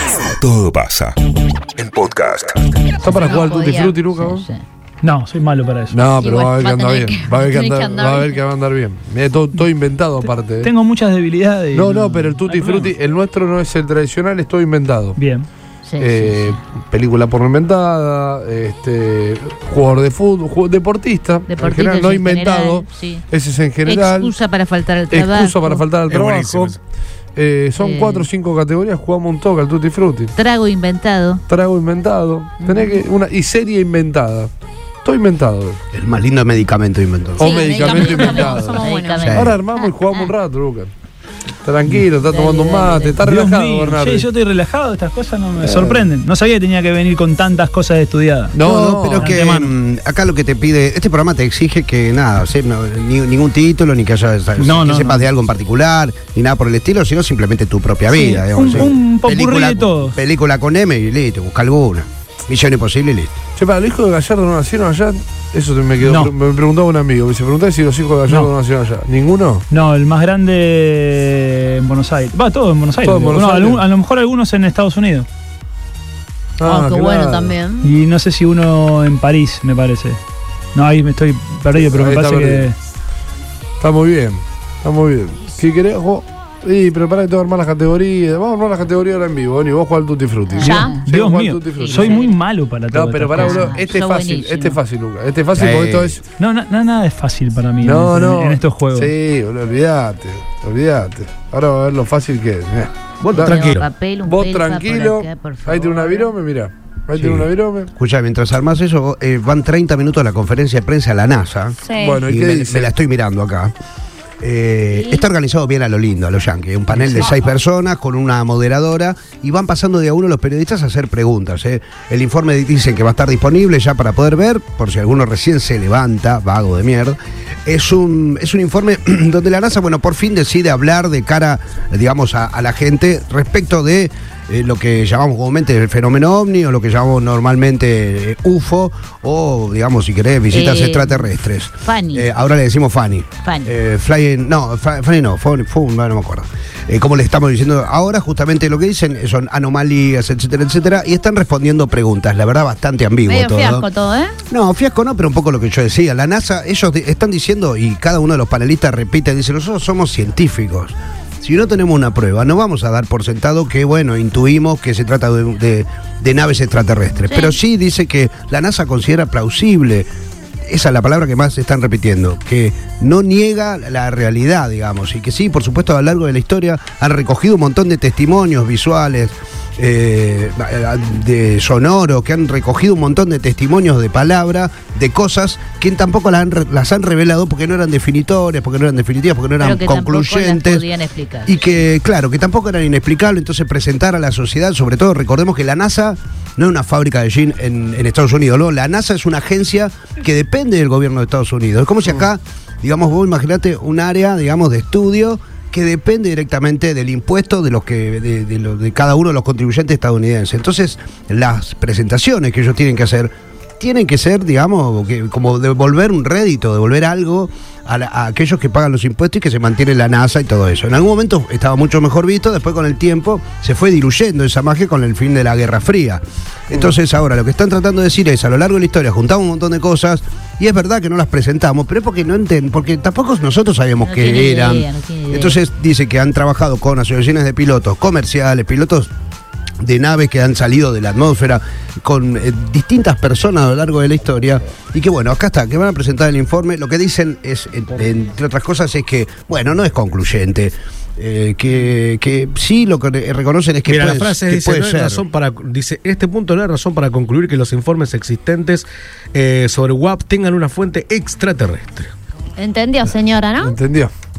Todo pasa en podcast. ¿Está para No jugar al Tutti podía. Frutti, Luca? vos? No, soy malo para eso. No, Sí, pero igual va a ver que va a anda tener bien. que- Va a ver que tiene que anda- andar va a bien. ver que va a andar bien. Mirá, todo, todo inventado aparte. eh. Tengo muchas debilidades. y- No, no, pero el Tutti hay problema. Frutti, el nuestro no es el tradicional, es todo inventado. Bien. Sí, Eh, sí, Película porno inventada, este, jugador de fútbol, ju- deportista, en sí. Deportistas general, en no general, inventado, sí. ese es en general, excusa, Excusa para faltar al trabajo. para faltar al Es buenísimo trabajo. eso. Eh, son Eh. cuatro o cinco categorías, jugamos un toque al Tutti Frutti. Trago inventado. Trago inventado, tenés que una y serie inventada. Todo inventado. El más lindo medicamento inventó. Oh, O medicamento inventado. somos buenos. Medicamento. Ahora armamos y jugamos un rato, Lucas. Tranquilo, está tomando un Ah, Dale, dale, mate, está Dios relajado, mío, Bernardo. Eh. sí, yo estoy relajado, estas cosas no me sorprenden. No sabía que tenía que venir con tantas cosas estudiadas. No, no, pero es que antemano. mm, acá lo que te pide, este programa te exige que nada, se- no, ni- ningún título, ni que, haya, No, que no, sepas no. de algo en particular, ni nada por el estilo, sino simplemente tu propia Sí, vida. digamos, un- un popurrí Película- de todos. Película con M y listo, busca alguna. Millón imposible y listo. Che, para los hijos de Gallardo no nacieron allá, eso te- me quedó. No. Me preguntaba un amigo, me dice, pregunté si los hijos de Gallardo no, No. nacieron allá. ¿Ninguno? No, el más grande en Buenos Aires. Va, todo en Buenos Aires. Todo en Buenos No, Aires. algún- a lo mejor algunos en Estados Unidos. Ah, qué bueno claro. también. Y no sé si uno en París, me parece. No, ahí me estoy perdido, pero Ahí me está parece que. perdido. Está muy bien, está muy bien. ¿Qué querés? Jo- Sí, pero pará que tengo que armar las categorías. Vamos a armar las categorías ahora en vivo, Oni, vos jugás al Tutti Frutti. Ya. Sí, vos Dios jugás al mío, Tutti Frutti. soy muy malo para todo. No, pero pará, cosas. boludo, este Sos es fácil, buenísimo. este es fácil, Lucas. Este es fácil Sí. porque esto es No, na- na- nada es fácil para mí No, en, no. en estos juegos. Sí, boludo, olvídate, olvídate. Ahora va a ver lo fácil que es. mirá. Vos Da- tranquilo. Tengo papel, un Vos pelpa por tranquilo. acá, por favor. Ahí tiene una virome, mirá. Ahí Sí. tiene una virome. Escucha, mientras armas eso, eh, van 30 minutos a la conferencia de prensa a la NASA. Sí. Bueno, ¿y Y qué me, dice? me la estoy mirando acá. Eh, Está organizado bien a lo lindo, a lo yankee. Un panel de seis personas con una moderadora y van pasando de a uno los periodistas a hacer preguntas. eh. El informe dicen que va a estar disponible ya para poder ver, por si alguno recién se levanta, vago de mierda. Es un, es un informe donde la NASA, bueno, por fin decide hablar de cara, eh, digamos, a, a la gente respecto de eh, lo que llamamos comúnmente el fenómeno ovni o lo que llamamos normalmente eh, UFO o, digamos, si querés, visitas Eh, extraterrestres. Fanny. Eh, ahora le decimos Fanny. Fanny. Eh, flying, no, fa- Fanny no, Fanny, Fun, no, no me acuerdo. Eh, como le estamos diciendo ahora, justamente lo que dicen eh, son anomalías, etcétera, etcétera, y están respondiendo preguntas, la verdad bastante ambiguo Medio todo. fiasco todo, ¿eh? No, fiasco no, pero un poco lo que yo decía. La NASA, ellos di- están diciendo, y cada uno de los panelistas repite, dice, nosotros somos científicos. Si no tenemos una prueba, no vamos a dar por sentado que, bueno, intuimos que se trata de, de- de naves extraterrestres. Sí. Pero sí dice que la NASA considera plausible, esa es la palabra que más están repitiendo, que no niega la realidad, digamos, y que sí, por supuesto, a lo largo de la historia han recogido un montón de testimonios visuales, eh, de sonoros, que han recogido un montón de testimonios de palabra, de cosas que tampoco las han, re- las han revelado porque no eran definitorias, porque no eran definitivas, porque no Pero eran que tampoco las concluyentes. podían explicar. Y que, claro, que tampoco eran inexplicables, entonces presentar a la sociedad, sobre todo recordemos que la NASA no es una fábrica de jean en, en Estados Unidos, ¿no? la NASA es una agencia que depende del gobierno de Estados Unidos. Es como si acá, digamos, vos imaginate un área, digamos, de estudio que depende directamente del impuesto de los que de, de lo- de cada uno de los contribuyentes estadounidenses. Entonces, las presentaciones que ellos tienen que hacer tienen que ser, digamos, que- como devolver un rédito, devolver algo a, la- a aquellos que pagan los impuestos y que se mantiene la NASA y todo eso. En algún momento estaba mucho mejor visto, después con el tiempo se fue diluyendo esa magia con el fin de la Guerra Fría. Entonces ahora lo que están tratando de decir es, a lo largo de la historia juntamos un montón de cosas y es verdad que no las presentamos, pero es porque no enten, porque tampoco nosotros sabíamos No tiene que idea, eran. no tiene idea. Entonces dice que han trabajado con asociaciones de pilotos comerciales, pilotos de naves que han salido de la atmósfera con eh, distintas personas a lo largo de la historia y que bueno, acá está, que van a presentar el informe, lo que dicen es, en- entre otras cosas, es que bueno, no es concluyente, eh, que, que sí lo que re- reconocen es que Mira, puede, la frase que dice, puede no hay ser. razón para, dice, este punto no es razón para concluir que los informes existentes eh, sobre WAP tengan una fuente extraterrestre. Entendió, señora, ¿no? ¿Entendió?